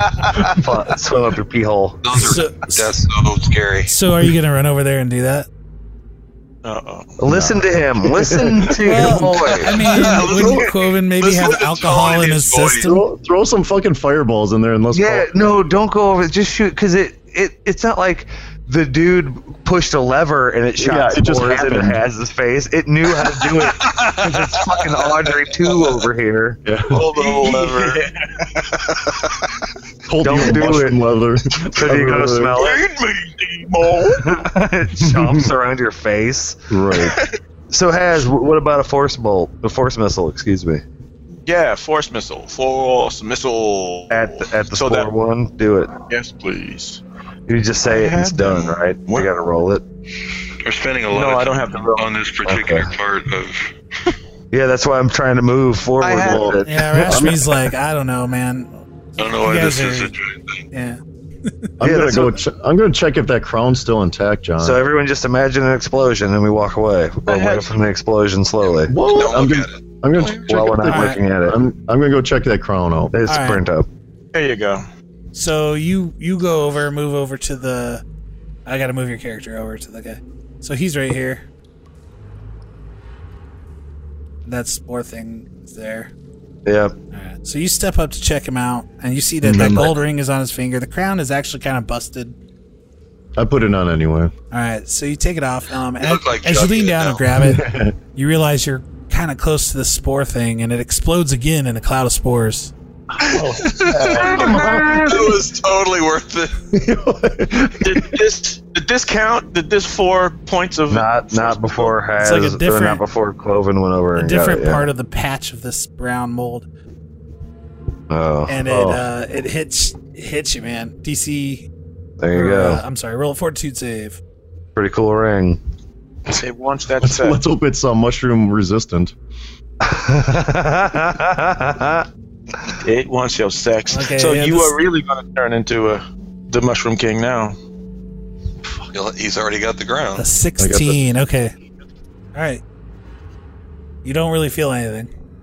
Fu- Swim up your pee hole. Those are, So- that's so scary. So are you going to run over there and do that? uh oh Listen to him. Listen to your I boy. mean, wouldn't Quoven maybe listen have to the alcohol tone in in his his voice. system? Throw, throw some fucking fireballs in there and let's Yeah, call- no, don't go over. Just shoot, because it, it it's not like the dude pushed a lever and it shot Yeah, it just spores in happened. Haz's face. It knew how to do it. 'Cause it's fucking Audrey two over here. Pull the whole lever. hold don't your do mushroom it. leather. So you go smell it. it chomps around your face. Right. So Haz, wh- what about a force bolt? A force missile, excuse me. yeah force missile force missile At the, at the so score that one, do it. yes please You just say it and it's done, right? We gotta roll it. We're spending a lot no of I don't have the rope. on this particular Okay. part of. Yeah, that's why I'm trying to move forward I a had- little bit. Yeah, Rashmi's like, I don't know, man. I don't know why You guys this is are- a giant thing. Yeah. I'm Yeah, gonna that's go. what- Ch- I'm gonna check if that crown's still intact, John. So everyone just imagine an explosion and we walk away. Or I had- away from the explosion slowly. Whoa, Don't I'm look gonna, at it. I'm gonna check While we're if not that- Alright. looking at it. I'm, I'm gonna go check that crown out. It's Alright. burnt up. there you go So you you go over, move over to the. I got to move your character over to the guy. So he's right here. That spore thing is there. Yeah. Alright, So you step up to check him out, and you see that that gold ring is on his finger. The crown is actually kind of busted. I put it on anyway. All right, so you take it off, um, and You look like as you Chucky lean down now. and grab it, you realize you're kind of close to the spore thing, and it explodes again in a cloud of spores. It was totally worth it. did this did this count did this four points of Not not before Haz like a or different- not before Cloven went over A and different got it, yeah. part of the patch of this brown mold, Oh. and it Oh. uh, it hits hits you, man. DC. there you or, go. uh, I'm sorry. Roll a fortitude save. Pretty cool ring. it wants that Let's, set. let's hope it's uh, mushroom resistant. It wants your sex. Okay, so yeah, you this- are really going to turn into a the Mushroom King now. He'll- He's already got the A ground. 16. Okay. All right. You don't really feel anything.